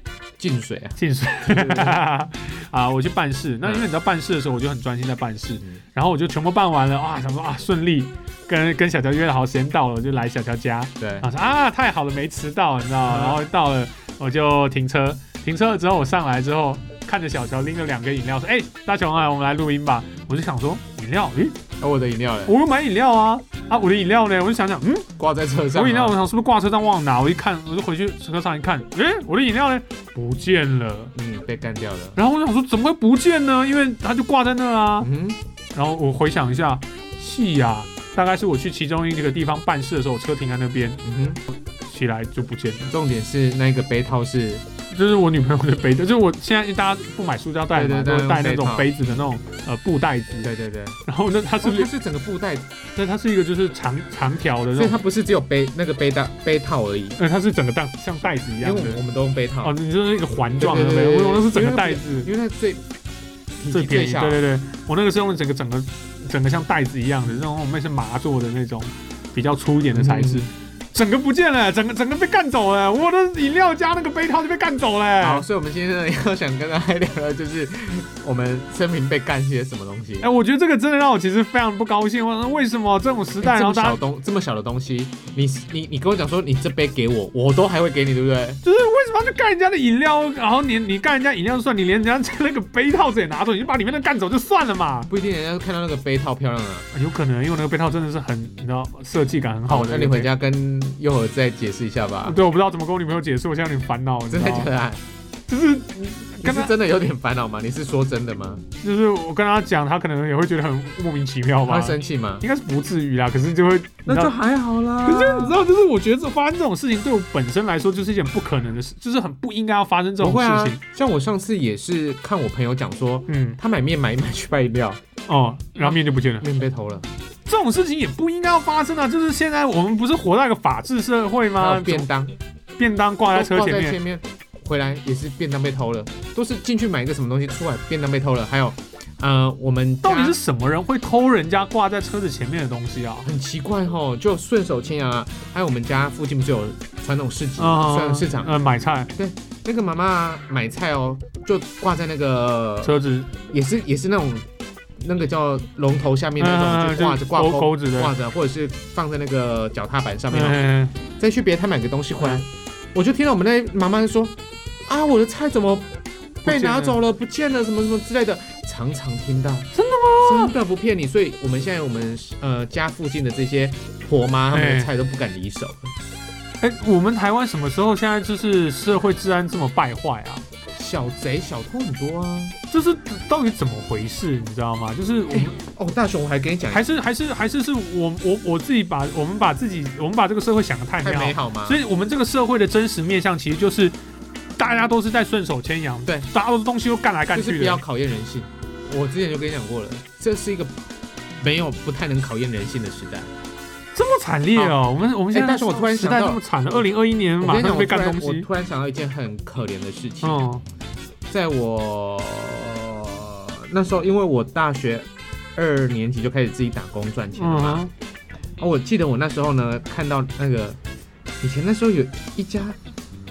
进水啊。进水 啊！我去办事，那因为你知道办事的时候，我就很专心在办事，嗯然后我就全部办完了啊，想说啊顺利，跟跟小乔约了好时间到了，我就来小乔家，对然，后说啊太好了没迟到，你知道吗？嗯然后到了我就停车，停车了之后我上来之后看着小乔拎了两个饮料说，哎、大雄啊，我们来录音吧。我就想说饮料，咦，而啊我的饮料嘞，我又买饮料啊啊我的饮料呢？我就想想，嗯，挂在车上啊。我饮料我想是不是挂车上忘了拿？我一看我就回去车上一看，哎、我的饮料呢不见了。嗯，被干掉了。然后我想说怎么会不见呢？因为它就挂在那啊。嗯，然后我回想一啊下，是呀、大概是我去其中一个地方办事的时候，我车停在那边，嗯哼，起来就不见了。重点是那个杯套是就是我女朋友的杯子，就是我现在大家不买塑胶袋嘛，对对对都带那用种杯套杯子的那种呃布袋子。对对对，然后呢，它是哦它是整个布袋，那它是一个就是长长条的所那以它种，不是只有杯那个杯带杯套而已，呃，它是整个袋像袋子一因为样我的们我。们都用杯套哦，，你就是一个环状的对没对对有？对我那是整因个为袋子因为它最体最便积最宜。小，对对对，我那个是用整个整个整个像袋子一样的那种，我们是麻做的那种比较粗一点的材质。嗯整个不见了，整个整个被干走了，我的饮料加那个杯套就被干走好，了。所以我们今天呢要想跟大家聊聊，就是我们生平被干些什么东西。哎、我觉得这个真的让我其实非常不高兴。我说为什么这种时代，哎然这后么大小家东这么小的东西，你你你跟我讲说你这杯给我，我都还会给你，对不对？就是为什么要去干人家的饮料？然后你你干人家饮料就算，你连人家那个杯套子也拿走，你就把里面的干走就算了嘛。不一定人家看到那个杯套漂亮啊。有可能因为那个杯套真的是很，你知道设计感很好的。哦那你回家跟佑儿再解释一下吧。对，我不知道怎么跟我女朋友解释，我现在有点烦恼，你知真道的假吗？的、啊？就是你跟是她，真的有点烦恼吗？你是说真的吗？就是我跟她讲，她可能也会觉得很莫名其妙他吧会。生气吗？应该是不至于啦，可是就会，你知道还好啊啦可是你知道，就是我觉得这发生这种事情对我本身来说就是一件不可能的事，就是很不应该要发生这不种会啊事情。。像我上次也是看我朋友讲说，嗯，他买面买一买去卖饮料，哦，然后面就不见了。面被偷了，这种事情也不应该要发生啊！就是现在我们不是活在一个法治社会还吗？有便当便当挂在车都挂前在面，前面，回来也是便当被偷了，都是进去买一个什么东西，出来便当被偷了。还有，呃，我们到底家是什么人会偷人家挂在车子前面的东西啊？很奇怪哦，就顺手牵羊啊。还有我们家附近不是有传统市集、啊，传统市场，呃，买菜那个妈妈买菜哦，就挂在那个车子，也是也是那种那个叫龙头下面那种，嗯，就挂着挂钩钩钩子的，挂着，或者是放在那个脚踏板上面哦。嗯，再去别摊买个东西回来，我就听到我们那妈妈说：“啊，我的菜怎么被拿走了，不见了，什么什么之类的。”常常听到，真的吗？真的不骗你，所以我们现在我们呃家附近的这些婆妈，她们哎的菜都不敢离手。哎，我们台湾什么时候现在就是社会治安这么败坏啊？小贼小偷很多啊！就是到底怎么回事，你知道吗？就是我们哦，大雄，我还跟你讲，还是还是还是是我我我自己把我们把自己我们把这个社会想的太太美好美，好吗？所以我们这个社会的真实面向，其实就是大家都是在顺手牵羊，对，大家都东西都干来干就是去不要的。考验人性。我之前就跟你讲过了，这是一个没有不太能考验人性的时代。这么惨烈哦！我们我们现在，哎但是我突然时想代到这么惨了，二零二一年我马跟你上讲，被我干东突然我西。突然想到一件很可怜的事情，嗯在我呃那时候，因为我大学二年级就开始自己打工赚钱了嘛。嗯，哦，我记得我那时候呢，看到那个以前那时候有一家